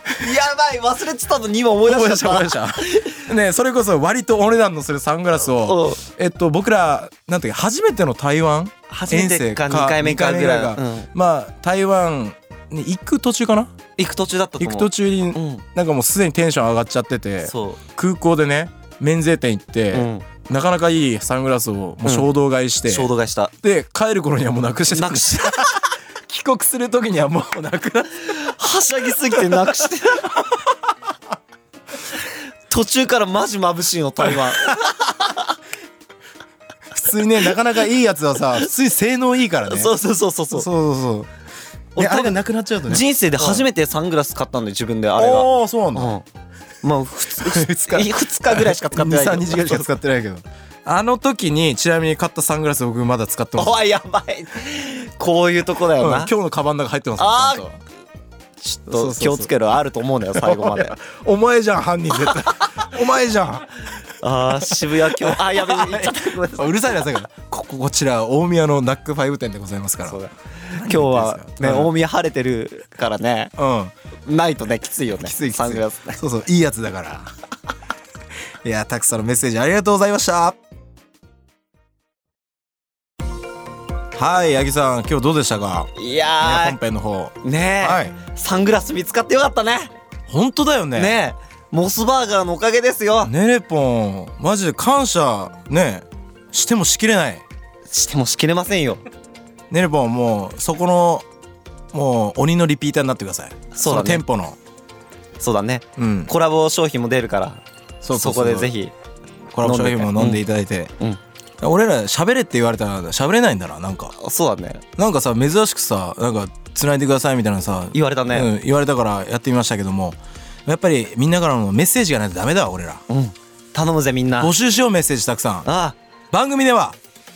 やばい忘れてたのに今思い出思い出ししちたゃ思いっ出した ねそれこそ割とお値段のするサングラスうんをえっと僕らなんていうか初めての台湾た初めてか2回目かぐらい二回目うんまあ台湾に行く途中かな行く途中だったと行思うく途中にうんなんかもうすでにテンション上がっちゃっててそ空港でね免税店行っう、うてん、なかなかいいサングラスをもう衝動買いして衝動買いしたで帰る頃にはもうなくしてたなくし帰国する時にはもうなくなってはしゃぎすぎてなくして途中からマジ眩しいの台湾普通にねなかなかいいやつはさ普通に性能いいからねそうそうそうそうそそううそうそうね俺多分なくなっちゃうと人生で初めてサングラス買ったんで自分であれがああそうなんだうんもう 2二日日2日ぐらいしか使ってないけど23日ぐらいしか使ってないけどあの時にちなみに買ったサングラス僕まだ使ってます おいやばいこういうとこだうんよ今な、日のカバンの中入ってますあーちゃんとちょっそうそうとそう気をつけろあると思うんだよ最後ま でお前じゃん犯人絶 対お前じゃんあー渋谷今日あやべえ言っちゃったごめんなさいあうるさいなさいからこここちら大宮のナックファイブ店でございますからそううだ今日はね、うん大宮晴れてるからねんないとねきついよねきついきついサングラスねそうそういいやつだから いやたくさんのメッセージありがとうございましたはい八木さん今日どうでしたか、いねや本編の方ーねえ、はいサングラス見つかってよかったね本当だよねねえモスバーガーのおかげですよ、ねれぽんマジで感謝ねしてもしきれないしてもしきれませんよねれぽんもうそこのもう鬼のリピーターになってくださいそうだのね店舗のそうだねうんコラボ商品も出るからそうそうそうこでぜひコラボ商品も飲んでいただいて、うん俺ら喋れって言われたら喋れないんだななんかそうだねなんかさ珍しくさなんか繋いでくださいみたいなさ言われたねうん、言われたからやってみましたけどもやっぱりみんなからのメッセージがないとダメだわ俺らうん頼むぜみんな募集しようメッセージたくさんああ番組では